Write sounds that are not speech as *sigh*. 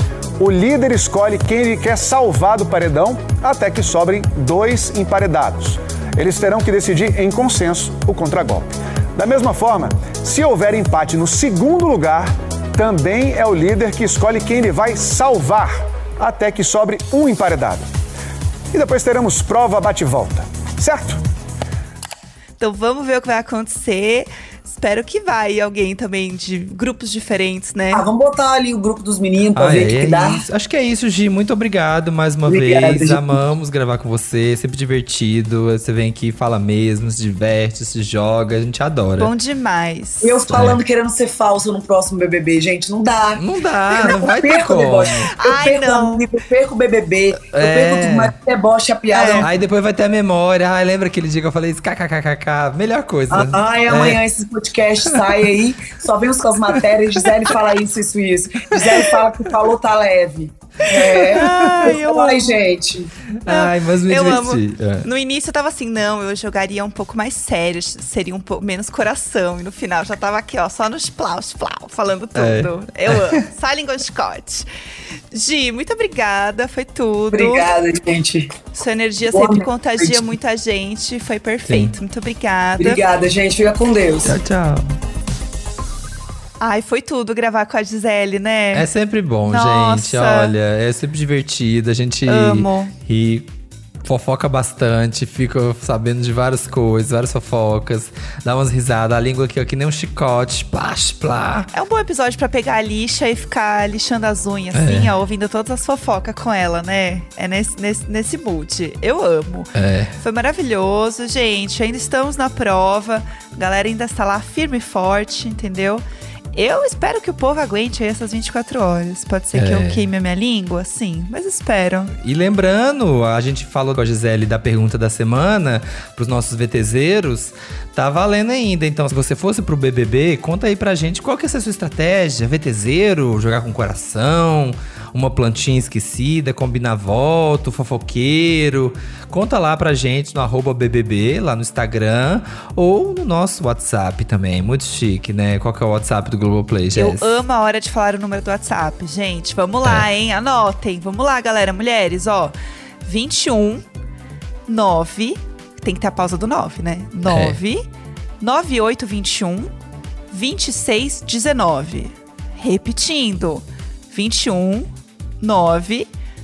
o líder escolhe quem ele quer salvar do paredão até que sobrem dois emparedados. Eles terão que decidir em consenso o contragolpe. Da mesma forma, se houver empate no segundo lugar, também é o líder que escolhe quem ele vai salvar até que sobre um emparedado. E depois teremos prova bate-volta, certo? Então vamos ver o que vai acontecer. Espero que vai alguém também de grupos diferentes, né? Ah, vamos botar ali o grupo dos meninos pra Ah, ver o é, que, que é dá. isso. Acho que é isso, Gi. Muito obrigado mais uma Obrigado, vez. Gi. Amamos gravar com você. Sempre divertido. Você vem aqui, fala mesmo, se diverte, se joga. A gente adora. Bom demais. Eu falando querendo ser falso no próximo BBB, gente, não dá. Não dá, *laughs* Eu não vai ter perco o como. deboche. Eu Ai, perco não. amigo, eu perco o BBB, eu É. perco tudo, mas o deboche, a piada. Aí depois vai ter a memória. Ai, lembra aquele dia que eu falei isso? KKKKK. Melhor coisa. Ah, Ai, É. amanhã esse podcast sai aí, só vem com as matérias, Gisele fala isso, isso, isso. Gisele fala que falou tá leve. É. Ai, eu Ai, amo. gente. Ai, mas me eu amo. É. No início eu tava assim, não, eu jogaria um pouco mais sério, seria um pouco menos coração. E no final já tava aqui, ó, só nos plau, plau, falando tudo. É. Eu amo. *laughs* Silent Scott. Gi, muito obrigada, foi tudo. Obrigada, gente. Sua energia Boa sempre noite. contagia muita gente, foi perfeito. Muito obrigada. Obrigada, gente. Fica com Deus. Tchau, tchau. Ai, foi tudo gravar com a Gisele, né? É sempre bom, Nossa. gente. Olha, é sempre divertido. A gente Amo. ri, fofoca bastante, fica sabendo de várias coisas, várias fofocas, dá umas risadas. A língua aqui, ó, que nem um chicote. Plash, plá. É um bom episódio pra pegar a lixa e ficar lixando as unhas, assim, ó, ouvindo todas as fofocas com ela, né? É nesse, nesse, nesse mood. Eu amo. É. Foi maravilhoso, gente. Ainda estamos na prova. A galera ainda está lá firme e forte, entendeu? Eu espero que o povo aguente aí essas 24 horas. Pode ser que É. eu queime a minha língua, sim, mas espero. E lembrando, a gente falou com a Gisele da pergunta da semana pros nossos VTZeros, tá valendo ainda. Então, se você fosse pro BBB, conta aí pra gente qual que é a sua estratégia. VTZero, jogar com coração, uma plantinha esquecida, combinar voto, fofoqueiro. Conta lá pra gente no arroba BBB, lá no Instagram, ou no nosso WhatsApp também. Muito chique, né? Qual que é o WhatsApp do Globoplay, Eu Jess? amo a hora de falar o número do WhatsApp, gente. Vamos lá, É. hein? Anotem. Vamos lá, galera. Mulheres, ó. 21 9 tem que ter a pausa do 9, né? 9 9821 2619. Repetindo. 21 9